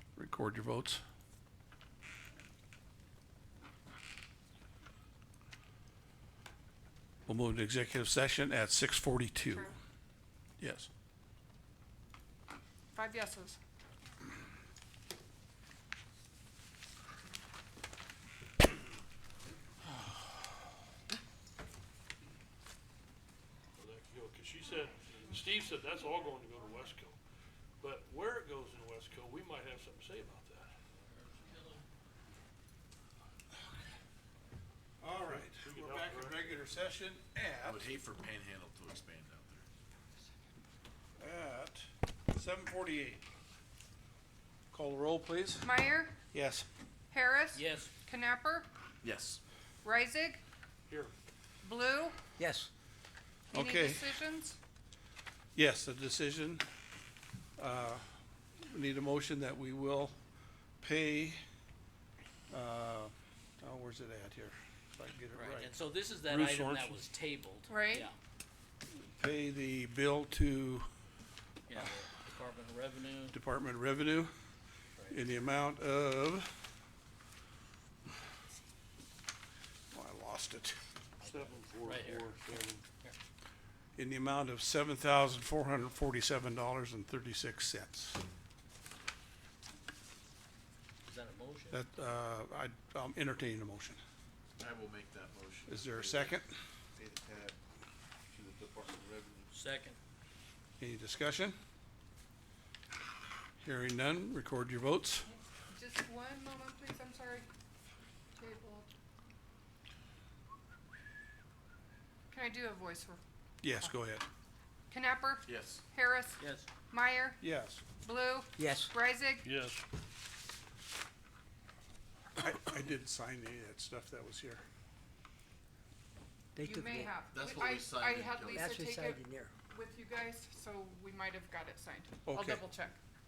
Record your votes. We'll move to executive session at six forty-two. True. Yes. Five yeses. Well, that, you know, 'cause she said, Steve said that's all going to go to Wesco. But where it goes in Wesco, we might have something to say about that. All right, we're back in regular session I at, would hate for Panhandle to expand out there. at seven forty-eight. Call the roll, please. Meyer, Yes. Harris. Yes, Knapper, Yes. Reisig, Here, Blue. Yes. Any Okay. decisions? Yes, the decision. Uh, we need a motion that we will pay, uh, oh, where's it at here? If I can get it right, right. and so this is that Bruce item that Sorensen. was tabled. Right. Yeah, Pay the bill to yeah, the Department of Revenue, Department of Revenue in the amount of. Oh, I lost it. seven, four, Right here. four, seven. In the amount of seven thousand four hundred forty-seven dollars and thirty-six cents. is that a motion? That, uh, I, I'm entertaining a motion. I will make that motion. Is there a second? Pay the tab to the Department of Revenue. Second, Any discussion? Hearing none, record your votes. Just one moment, please, I'm sorry. Table. Can I do a voice? for- Yes, go ahead. Knapper, Yes. Harris, yes, Meyer, Yes. Blue, Yes. Reisig, Yes, I, I didn't sign any of that stuff that was here. They You took may it. have. That's We- what we I- signed I in had Kelly. Lisa That's take recited it in there. with you guys, so we might have got it signed. I'll Okay. double check.